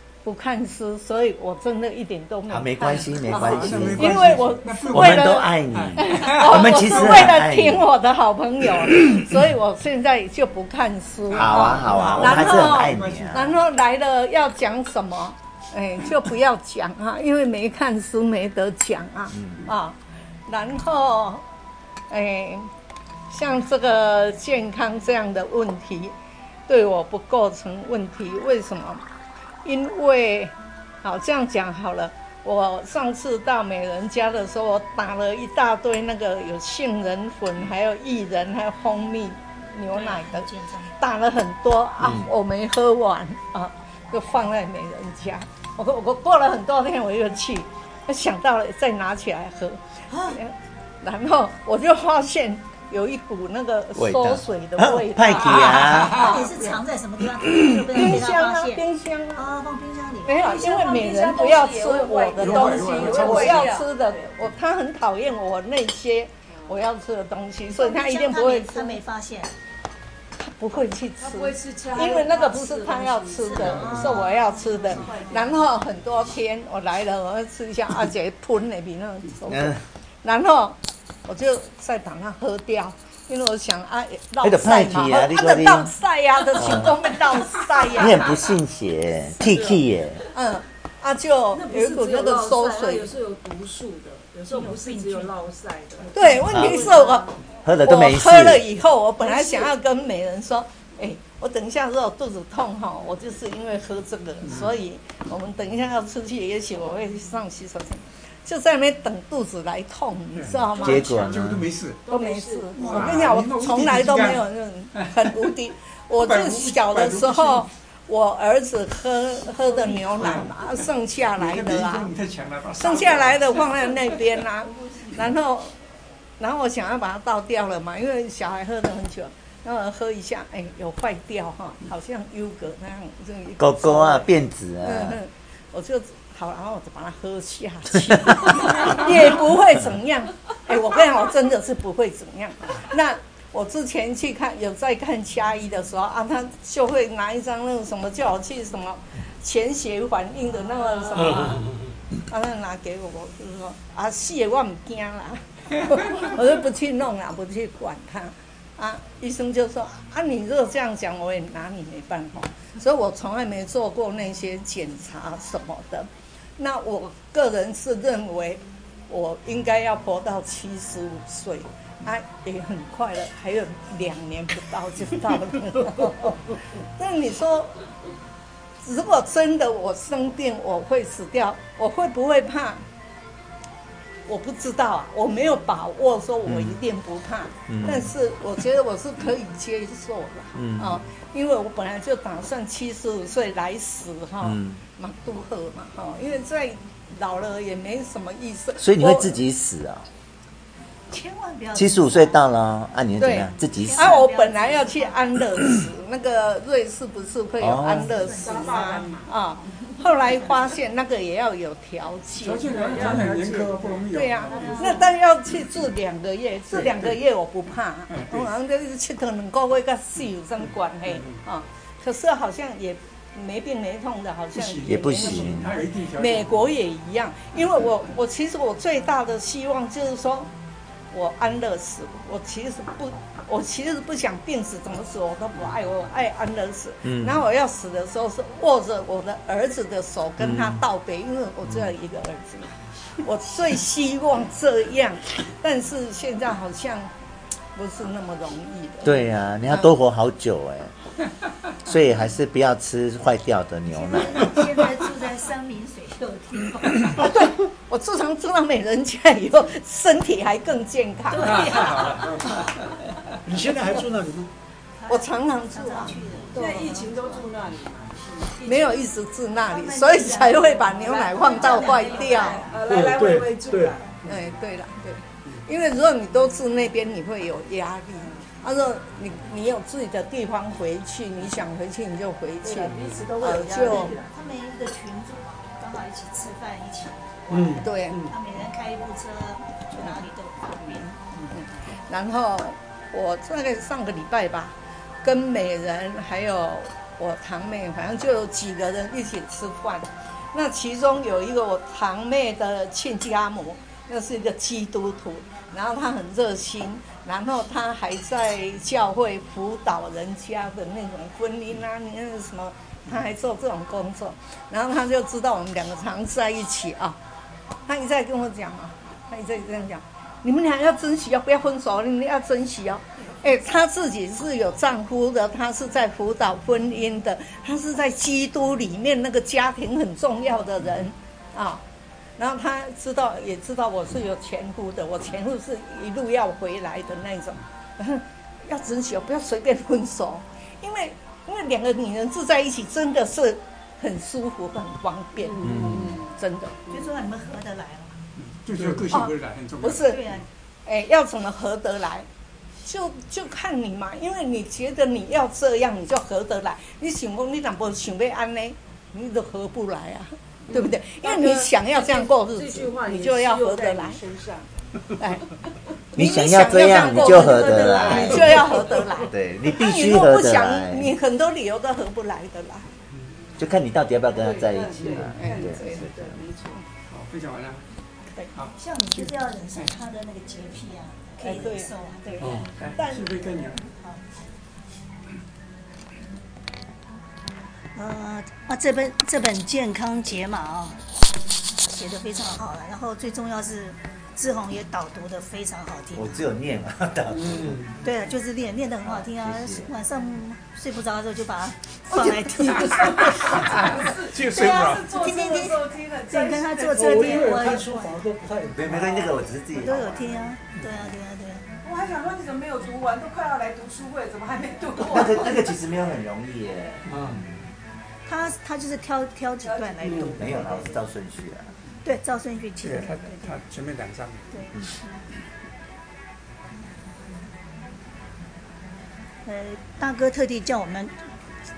不看书，所以我真的一点都没啊，看。啊没关系，没关系那，没关系因为我那是不我们为都了。爱你，哦我们其实是很为了爱你听。我的好朋友，所以我现在就不看书。好啊，哦好啊，我们然还是很爱后，你啊。然后来了要讲什么，哎，就不要讲啊，因为没看书没得讲啊，啊，然后，哎，像这个健康这样的问题，对我不构成问题，为什么？因为，好这样讲好了。我上次到美人家的时候，我打了一大堆那个有杏仁粉，还有薏仁，还有蜂蜜牛奶的健康嗯打了很多啊，我没喝完啊，又放在美人家。我过我过了很多天，我又去，想到了再拿起来喝，啊然后我就发现有一股那个味道缩水的味道 派。克啊， 它也是藏在什么地方，就被被冰箱他啊发，现。冰箱啊。啊，放冰箱里。没有，因为美人不要吃我的东西，我要吃的，我他很讨厌我那些我要吃的东西，所以他一定不会他吃，没发现。不会去他吃不。会吃吃，因为那个不是他要吃的，是我要吃的。然后很多天我来了，我要吃一下，而且喷的比那个手嗯，然后我就再把它喝掉，因为我想啊，那绕就晒派嘛，去啊你啊，讲就你绕晒呀，就成功的绕晒呀。 你很不信邪，T T 耶，嗯，啊，就有那不一是股只那有个落馊晒它水有。时候有毒素的，有时候不是只有落晒的。对，问题是啊我喝了我都没事喝。了以后，我本来想要跟美人说，哎、我等一下如果肚子痛哈，我就是因为喝这个，所以我们等一下要出去，也许我会上洗手间，就在那边等肚子来痛，你知道吗？结果结果都呢？没事。都没事。哇我跟你讲，我你那无敌从来都没有之那种很无敌。我就小的时候，我儿子喝喝的牛奶嘛，剩下来你的啊。你太强了，把它杀剩下来的放在那边啦、 然后，然后我想要把它倒掉了嘛，因为小孩喝了很久，然后喝一下，哎，有坏掉哈，好像优格那样，这个狗狗啊，，变质嗯啊，嗯， 我就好，然后我就把它喝下去，也不会怎样。哎，我跟你讲，我真的是不会怎样。那我之前去看有在看掐医的时候啊，他就会拿一张那个什么叫我去什么潜血反应的那个什么。啊，那拿给我，我就是说啊，血我唔惊啦， 我就不去弄啦，不去管它。啊，医生就说啊，你如果这样讲，我也拿你没办法。所以我从来没做过那些检查什么的。那我个人是认为，我应该要活到七十五岁，啊，也很快了，还有两年不到就到了。 那你说，如果真的我生病，我会死掉，我会不会怕？我不知道啊，我没有把握说我一定不怕，嗯但是我觉得我是可以接受的。嗯啊，因为我本来就打算七十五岁来死哈，嗯嘛都喝嘛哈，因为再老了也没什么意思。所以你会我自己死啊？千万不要。七十五岁到了哦，啊，你会怎么样对？自己死啊，我本来要去安乐死，那个瑞士不是会有哦安乐死吗？啊，后来发现那个也要有条件条。件很条件很严苛，不容易。啊对呀、那但要去住两个月，住两个月我不怕嗯，对我好像就是去可能个月跟死有相关嘿啊。可是好像也没病没痛的，好像也不没那么行 他有一定条件。美国也一样，因为我我其实我最大的希望就是说，我安乐死。我其实不，我其实不想病死，怎么死我都不爱，我爱安乐死。嗯然后我要死的时候是握着我的儿子的手跟他道别，因为我只有一个儿子，我最希望这样，但是现在好像不是那么容易的。对呀、你要多活好久哎、所以还是不要吃坏掉的牛奶。现在住在山明水秀的地方， 我自从住到美人家以后，身体还更健康。你现在还住那里吗？ 我常常住常啊常。去的。现在疫情都住那里嘛，没有一直住那里，所以才会把牛奶放到坏掉。呃，来来回回住对对了。哎，对了，对，因为如果你都住那边，你会有压力。他说你你有自己的地方回去，你想回去你就回对去了，，彼此都会有压力的。他们一个群组，刚好一起吃饭，一起，嗯，对。他每人开一部车，去哪里都方便。然后我大概上个礼拜吧，跟美人还有我堂妹，反正就有几个人一起吃饭。那其中有一个我堂妹的亲家母，那是一个基督徒，然后她很热心，然后她还在教会辅导人家的那种婚姻啊，你那个什么，她还做这种工作。然后她就知道我们两个常在一起啊，她一再跟我讲啊，她一再这样讲，你们俩要珍惜哦，不要分手，你们要珍惜哦。哎，她自己是有丈夫的，她是在辅导婚姻的，她是在基督里面那个家庭很重要的人啊。然后她知道，也知道我是有前夫的，我前夫是一路要回来的那种， 要珍惜哦，不要随便分手，因为因为两个女人住在一起真的是很舒服，很方便，嗯，真的就说你们合得来了。就是要个性而来很重要。哦不是。对啊，哎，要怎么合得来？就就看你嘛，因为你觉得你要这样，你就合得来。你想讲你若无想要安呢，你都合不来啊，对不对？因为你想要这样过日这句子话，你也就要适用合在得你来。身上，哎， 你想要这样，你就合得 来你。就啊要合得来。对你 必那你须如果合不得想，你来，很多理由都合不来的啦。就看你到底要不要跟他在一起对了、啊。哎对对，对是对，的。没错。好，分享完了。像你就是要忍受他的那个洁癖啊，可以忍受啊，对不对？哎来，是不是跟你啊？呃，啊，这本这本健康解码啊、写的非常好了，然后最重要是志宏也导读的非常好听我，只有念嘛， 导致对了，就是练练得很好听啊，谢谢晚上睡不着的时候就把它放来听，这对睡不啊着，，听听听，听了，自己跟他坐车我听因，为我看书反而都不太没没关系，那个我只是自己我好都玩有听啊，对啊对啊对啊，我还想说你怎么没有读完，都快要来读书会，怎么还没读那完？个那个其实没有很容易耶，他他就是挑挑几段来读，没有啦，我是照顺序啊。对，照顺序记啊对啊得，他他前面两张，呃，大哥特地叫我们